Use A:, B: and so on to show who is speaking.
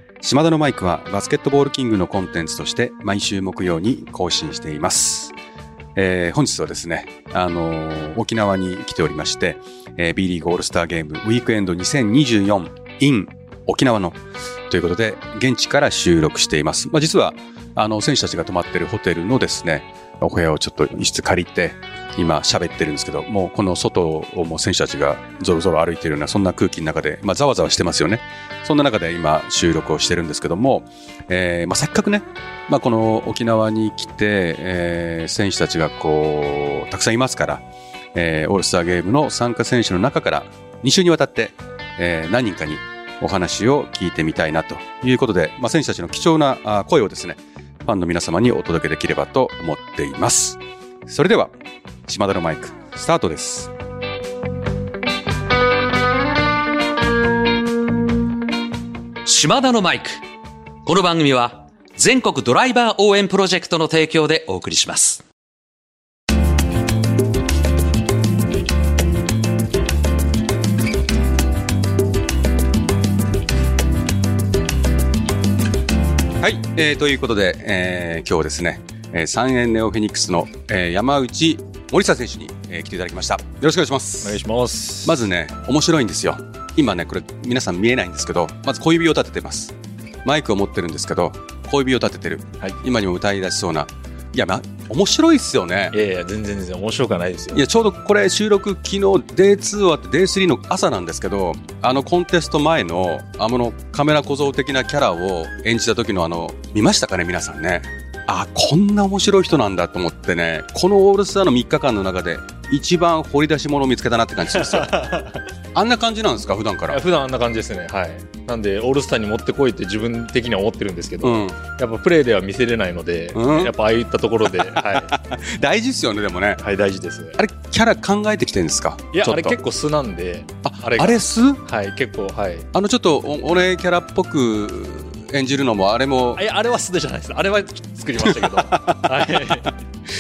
A: 島田のマイクはバスケットボールキングのコンテンツとして毎週木曜に更新しています。えー本日はですね、あのー沖縄に来ておりまして、えー B リーグオールスターゲームウィークエンド2024 in 沖縄のということで、現地から収録しています。まあ、実は、あの、選手たちが泊まってるホテルのですね、お部屋をちょっと一室借りて、今喋ってるんですけど、もうこの外をもう選手たちがゾロゾロ歩いてるような、そんな空気の中で、まあ、ざわざわしてますよね。そんな中で今収録をしてるんですけども、えーまあ、せっかくね、まあ、この沖縄に来て、えー選手たちがこう、たくさんいますから、えーオールスターゲームの参加選手の中から2週にわたって、えー何人かにお話を聞いてみたいなということで、まあ、選手たちの貴重な声をですね、ファンの皆様にお届けできればと思っています。それでは、島田のマイク、スタートです。
B: 島田のマイク。この番組は全国ドライバー応援プロジェクトの提供でお送りします。
A: はい、えーということで、えー今日はですね、えー、三円ネオフェニックスの、えー山内森下選手に、えー来ていただきました。よろしくお願いします。
C: お願いします。
A: まずね、面白いんですよ。今ね、これ皆さん見えないんですけど、まず小指を立ててます。マイクを持ってるんですけど、小指を立ててる。
C: はい
A: 今にも歌い出しそうな。いや、ま、面白いっすよね
C: い。やいや、全然全然面白くはないですよ。
A: いや、ちょうどこれ収録昨日 Day2 終わって Day3 の朝なんですけど、あのコンテスト前の、あのカメラ小僧的なキャラを演じた時のあの、見ましたかね、皆さんね。あ、こんな面白い人なんだと思ってね、このオールスターの3日間の中で一番掘り出し物を見つけたなって感じですよ。あんな感じなんですか、普段から？
C: 普段あんな感じですね。はい。なんで、オールスターに持ってこいって自分的には思ってるんですけど、
A: うん。
C: やっぱプレーでは見せれないので、
A: うん
C: やっぱああいったところで、は
A: 大事ですよね、でもね。
C: い。はい、大事ですね。
A: あれ、キャラ考えてきてるんですか？
C: いや、あれ結構素なんで、
A: あ
C: あれが
A: あれす
C: はい、結構、はい。
A: あの、ちょっとお、俺キャラっぽく演じるのも、あれも
C: あ、れは素手じゃないです。あれは作りましたけど。は